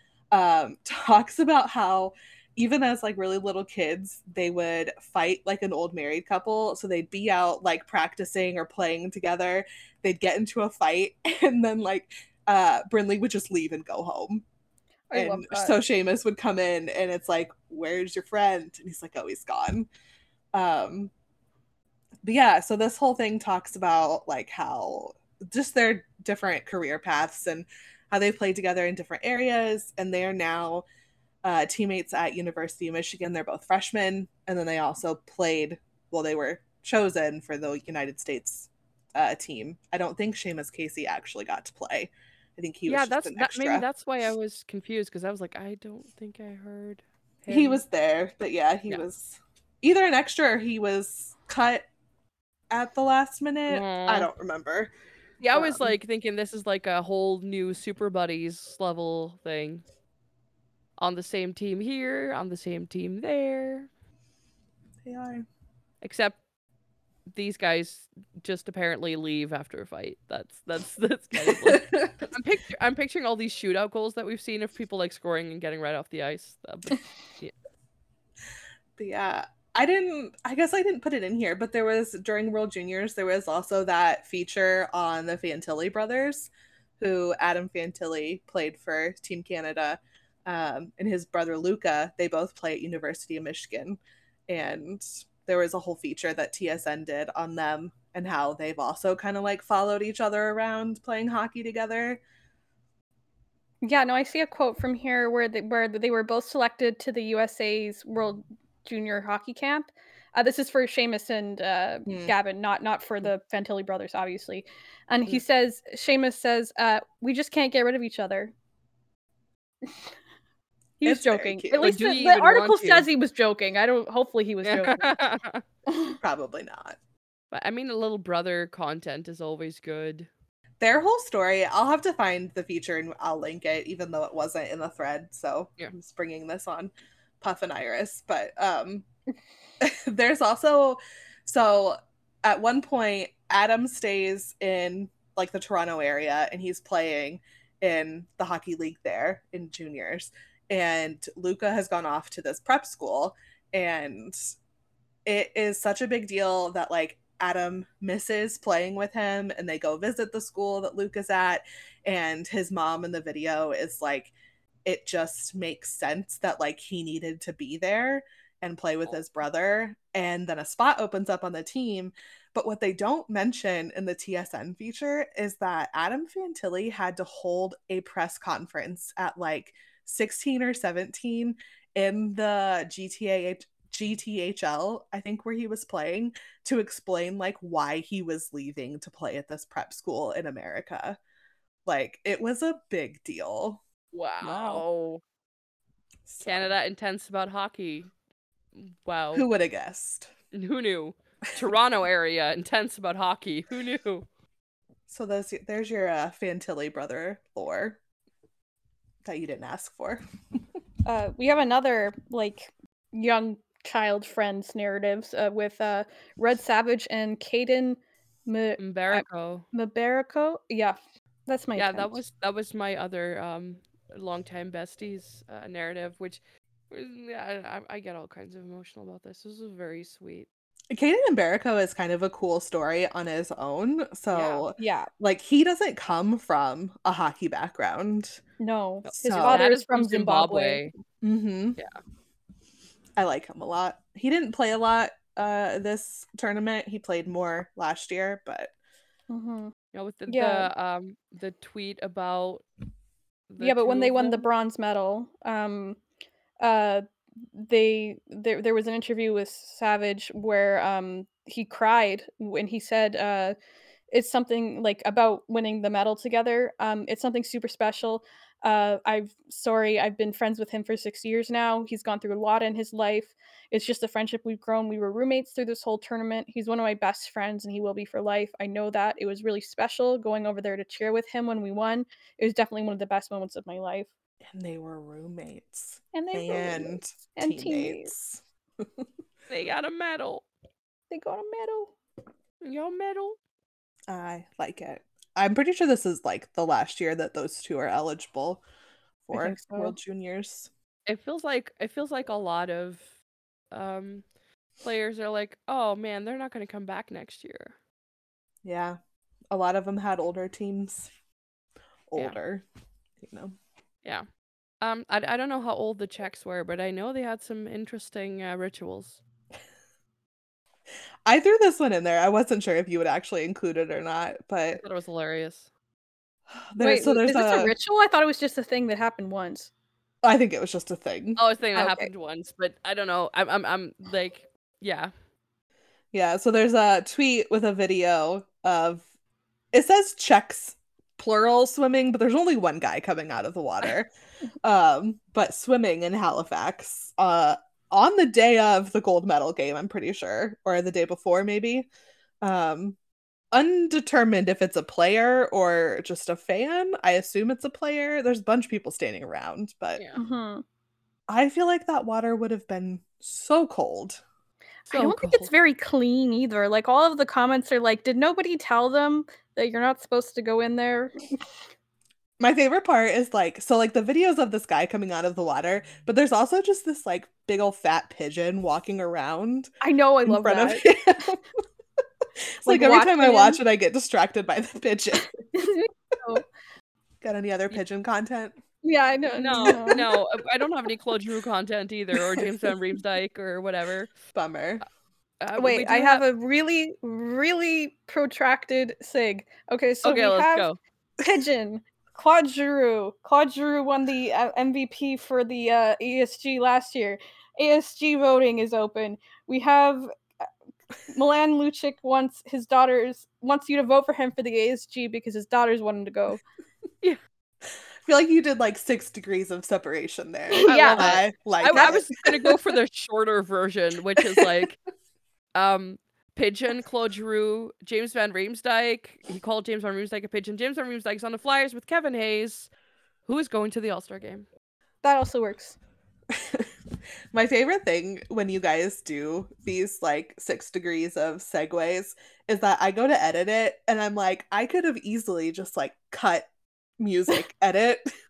Um, talks about how even as like really little kids, they would fight like an old married couple. So they'd be out like practicing or playing together. They'd get into a fight, and then like uh Brindley would just leave and go home. I love and that. so Seamus would come in and it's like, Where's your friend? And he's like, Oh, he's gone. Um but yeah, so this whole thing talks about like how just their different career paths and how they played together in different areas and they are now uh, teammates at University of Michigan. They're both freshmen, and then they also played. Well, they were chosen for the United States uh, team. I don't think Seamus Casey actually got to play. I think he was yeah, just that's an that, extra. maybe that's why I was confused because I was like, I don't think I heard. he him. was there, but yeah, he Yeah. was either an extra or he was cut at the last Eh, minute. I Aw. don't remember. Yeah, I was um, like thinking this is like a whole new Super Buddies level thing. On the same team here, on the same team there. They are. except these guys just apparently leave after a fight. That's that's that's kind of like, I'm picture I'm picturing all these shootout goals that we've seen of people like scoring and getting right off the ice. Uh, but- But yeah, I didn't. I guess I didn't put it in here, but there was during World Juniors there was also that feature on the Fantilli brothers, who Adam Fantilli played for Team Canada, um, and his brother Luca. They both play at University of Michigan, and there was a whole feature that TSN did on them and how they've also kind of like followed each other around playing hockey together. Yeah, no, I see a quote from here where they, where they were both selected to the USA's World Junior Hockey Camp. Uh, this is for Seamus and uh, Hmm. Gavin, not not for the Fantilli brothers, obviously. And he Hmm. says, Seamus says, uh, "We just can't get rid of each other." he was It's very joking. cute. At But least do the, you the even want article to? says he was joking. I don't. Hopefully, he was joking. but Probably not. I mean, the little brother content is always good. their whole story i'll have to find the feature and i'll link it even though it wasn't in the thread so Yeah. i'm just bringing this on puff and iris but um there's also so at one point adam stays in like the toronto area and he's playing in the hockey league there in juniors and luca has gone off to this prep school and it is such a big deal that like Adam misses playing with him and they go visit the school that Luke is at and his mom in the video is like it just makes sense that like he needed to be there and play with his brother. And then a spot opens up on the team. But what they don't mention in the TSN feature is that Adam Fantilli had to hold a press conference at like 16 or 17 in the GTA GTHL, I think where he was playing, to explain like why he was leaving to play at this prep school in America. Like it was a big deal. Wow. Canada intense about hockey. Wow. Who Who, would have guessed? knew? Toronto area intense about hockey. Who knew? So those there's your uh, Fantilli brother lore that you didn't ask for. Uh, we have another like young child friends narratives uh, with uh, Red Savage and Caden M- Mbarico. Mabarico. Yeah, that's my yeah that attempt. was that was my other um longtime besties uh, narrative which yeah, I, I get all kinds of emotional about this this is very sweet Caden and Barrico is kind of a cool story on his own. So yeah like he doesn't come from a hockey background. no. His So- father That is from Zimbabwe. Mm-hmm. Yeah. I like him a lot. He didn't play a lot uh this tournament. He played more last year, but Mhm. you know with the, Yeah. the um the tweet about the yeah, but when two they of won the them. bronze medal, um, uh, they there there was an interview with Savage where um he cried when he said uh, it's something like about winning the medal together. Um, it's something super special. Uh, I've sorry, I've been friends with him for six years now. He's gone through a lot in his life. It's just a friendship we've grown. We were roommates through this whole tournament. He's one of my best friends, and he will be for life. I know that. It was really special going over there to cheer with him when we won. It was definitely one of the best moments of my life. and they were roommates And they were and, roommates. and teammates. teammates. they got a medal they got a medal. your medal I like it. I'm pretty sure this is like the last year that those two are eligible for think so. World Juniors. it feels like it feels like a lot of um players are like oh man they're not going to come back next year Yeah. A lot of them had older teams. Yeah. Older, you know. yeah um I, I don't know how old the czechs were but i know they had some interesting uh, rituals I threw this one in there. I wasn't sure if you would actually include it or not, I but thought it was hilarious. there's Wait, so is there's this a. a ritual? I thought it was just a thing that happened once. I think it was just a thing. Oh, it's a thing that Okay. happened once, but I don't know. I'm, I'm, I'm like, yeah, Yeah, so there's a tweet with a video of it says Czechs plural swimming, but there's only one guy coming out of the water. um, but swimming in Halifax. Uh on the day of the gold medal game, I'm pretty sure, or the day before maybe. Um undetermined if it's a player or just a fan. I assume it's a player. There's a bunch of people standing around, but yeah. Mhm. I feel like that water would have been so cold. I Oh, don't think it's very clean either. Like all of the comments are like, "Did nobody tell them that you're not supposed to go in there?" My favorite part is like so like the videos of this guy coming out of the water, but there's also just this like big old fat pigeon walking around I know, I in love front that. of him. it's Like, like, every time I watching watch him. it, I get distracted by the pigeon. Got any other Yeah. pigeon content? yeah, I know. no, no. uh, I don't have any Claude Drew content either, or James Van Riemsdyk, or whatever. Bummer. Uh, we Wait, do I have a really, really protracted sig. Okay, so okay, we let's have go. Pigeon, Claude Giroux. Claude Giroux won the uh, MVP for the uh, ESG last year. ASG voting is open. We have uh, Milan Lucic wants his daughters wants you to vote for him for the ASG because his daughters want him to go. I feel like you did like six degrees of separation there. I yeah, love it. I like I, I it. was gonna go for the shorter version, which is like, um, pigeon, Claude Giroux, James Van Riemsdyk. He called James Van Riemsdyk a pigeon. James Van Riemsdyk's on the Flyers with Kevin Hayes, who is going to the All Star game. that also works. My favorite thing when you guys do these like six degrees of segues is that I go to edit it and I'm like, I could have easily just like cut music edit